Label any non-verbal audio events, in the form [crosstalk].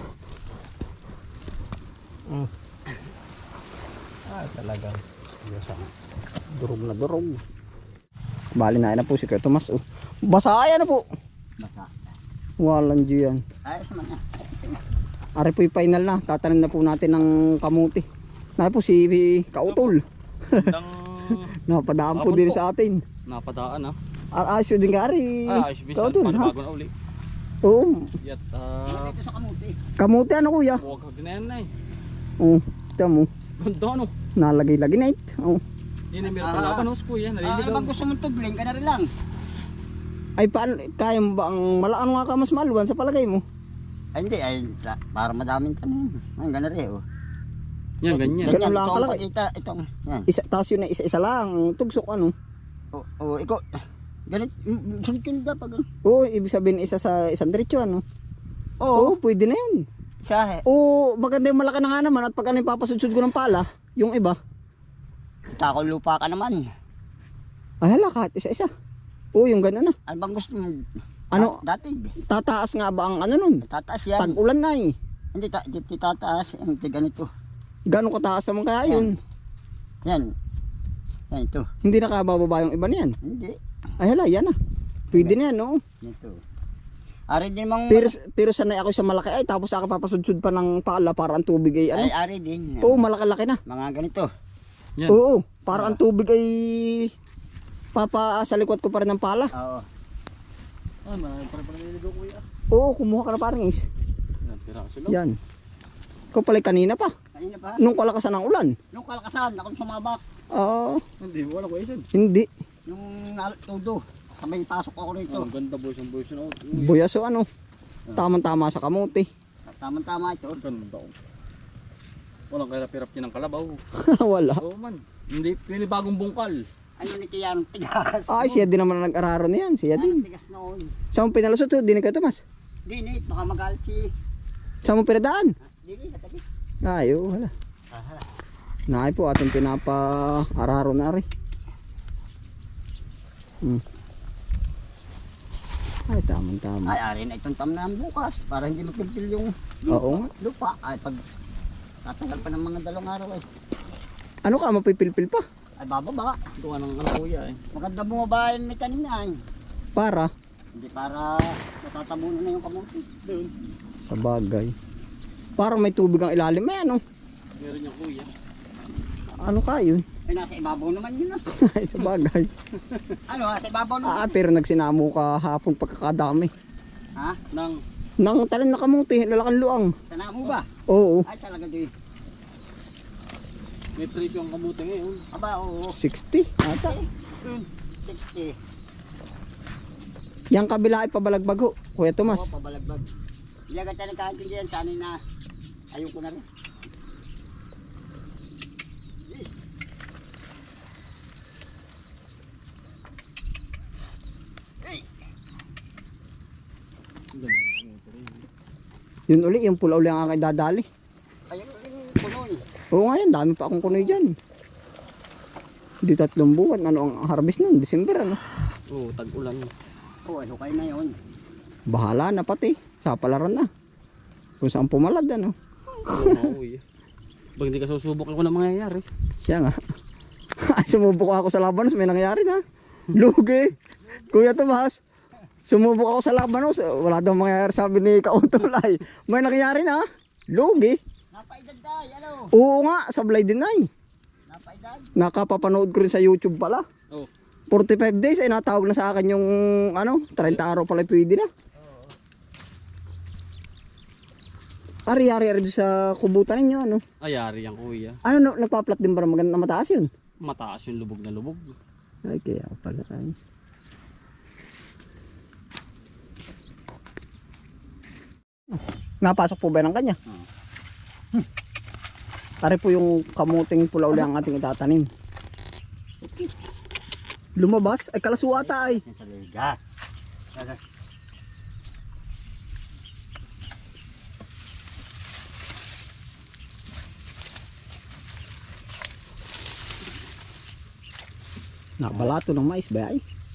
Mm. Ah, ang durog na durog. Bali na na po si Kuya Tomas. Oh. Basaya na po. Baka. Walang Diyo yan. Ayos man na. Ari po yung final na. Tatanim na po natin ng kamuti. Na po si Kautol. [laughs] Napadaan po Abot din po. sa atin. napadaan ah. Ar ayos din ka Ari. Ah, ayos bisan. Kautol ha. Panabago na uli. Oo. Yat, ah, dito sa kamuti? Kamuti ano kuya? huwag ka din na yan na eh. Oo. Ito mo. Ganda ano. Nalagay-lagay na ito. Oo. Yun ang meron Ah. pang laban hos kuya. Ah, Naliligaw. bang gusto mong tugling? Ka na rin lang. Ay paano, kaya mo ba ang mala ano nga ka mas maluwan sa palagay mo? Ay hindi, ay para madaming tanim. Ay, gana rin oh. Yan, ganyan. Ganun lang itong kalaki. pagkita, itong, yan. Isa, tapos yun na isa-isa lang. Tugsok ano. Oo, oh, ikaw, ganit, yun dapat. ganun. Oo, ibig sabihin isa sa isang diretso ano. Oo, Oo, pwede na yun. sa, Oo, maganda yung malaki na nga naman at pag ano ipapasudsud ko ng pala, yung iba. takol lupa ka naman. Ay hala, kahit isa-isa. Oo, yung gano'n na. Ano bang gusto mo? Ano? Ah, dati, Tataas nga ba ang ano nun? tataas yan. Tag-ulan na eh. Hindi, ta, di, di tataas. Hindi ganito. Gano'ng kataas naman kaya yun? Yan. Yan, ito. Hindi nakabababa yung iba niyan. Hindi. Ay hala, yan na. Pwede na yan, no? Ito. Ari din mang, Pero, pero sanay ako sa malaki ay tapos ako papasudsud pa ng pala para ang tubig ay ano. ay, ari din. Oo, malaki-laki na. Mga ganito. Yan. Oo, para ang tubig ay papa sa likod ko pa rin ng pala. Oo. Ah, marami pa rin pala naliligaw kuya. Oo, kumuha ka na parang is. Yan, piraso lang. Yan. Ikaw pala kanina pa. Kanina pa. Nung kalakasan ng ulan. Nung kalakasan, ako sumabak. Oo, Hindi mo wala kuya siya. hindi. Yung nal- todo. Sabay pasok ako rito. Ang ganda boys ang boys na. oh. Uy, Buyaso ano. Tamang-tama sa kamuti. Tama-tama ito. Ganda oh. Walang kahirap-hirap din ng kalabaw. [laughs] Wala. Oo man. Hindi, pili bagong bungkal. Ano ni Tiyan? Tigas. Ay, siya din naman ang nag-araro niyan. Siya Yan, din. tigas noon. Saan mo pinalusot to? Dinig ka Tomas. Dinit, baka magalit si... Saan mo pinadaan? Dinit, sa tabi. Ay, oo, wala. Aha. Naay po ating pinapa-araro na rin. Hmm. Ay, tamang-tama. Ay, ari na itong tamnan bukas. Para hindi mapilpil yung Oo nga. lupa. Ay, pag tatagal pa ng mga dalawang araw ay. Ano ka, mapipilpil pa? Ay, bababa. Ito ng ano kuya eh. Maganda bumaba yung may tanim na ay. Para Hindi para natatabunan na yung kamuti. Doon. sa bagay. Parang may tubig ang ilalim. May ano? Meron yung kuya. Ano ka yun? Ay, nasa ibabaw naman yun ah. [laughs] Ay, sa bagay. [laughs] Ano, nasa ibabaw naman. Ah, pero nagsinamo ka hapon pagkakadami. Ha? Nang Nang talim na kamuti, lalakan luang. Sana mo ba? Oo, Ay, talaga doy. may presyo ang kamuti ngayon. Aba, oo. 60 ata. Hmm, 60. Yang kabila ay pabalagbag ho, Kuya Oo, Tomas. pabalagbag. Hindi agad tayo nagkaintindihan. Sana na ayoko na rin. Ang ganda ng kamuti rin. Yun uli, yung pula uli ang aking dadali. Ayun yung punoy. Oo nga yan, dami pa akong kunoy dyan. Di tatlong buwan, ano ang harvest nun? December ano? Oo, tag-ulan. Oo, ano kayo na yun. Bahala na pati, sa palaran na. Kung saan pumalad ano. Oo kuya. Pag hindi ka susubok ako na mangyayari. Siya nga. [laughs] Ay, sumubok ako sa Labanos, may nangyari na. Lugi. Kuya Tomas, sumubok ako sa Labanos, wala daw mangyayari sabi ni Kautulay. [laughs] May nangyari na. Lugi. Napaidad tayo, ano? Oo nga, sablay din ay. Napaidad. Nakapapanood ko rin sa YouTube pala. Oo. 45 days ay natawag na sa akin yung ano, 30 araw pala pwede na. Ari ari sa kubutan ninyo ano. Ayari yan kuya. Ano no, nagpa-flat din ba maganda na mataas yun? Mataas yung lubog na lubog. Ay kaya pala ay. Napasok po ba ng kanya? Hmm. Ari po yung kamuting pula uli ang ating itatanim. Lumabas? Ay kalasuata ay. Nakabalato ng mais ba ay?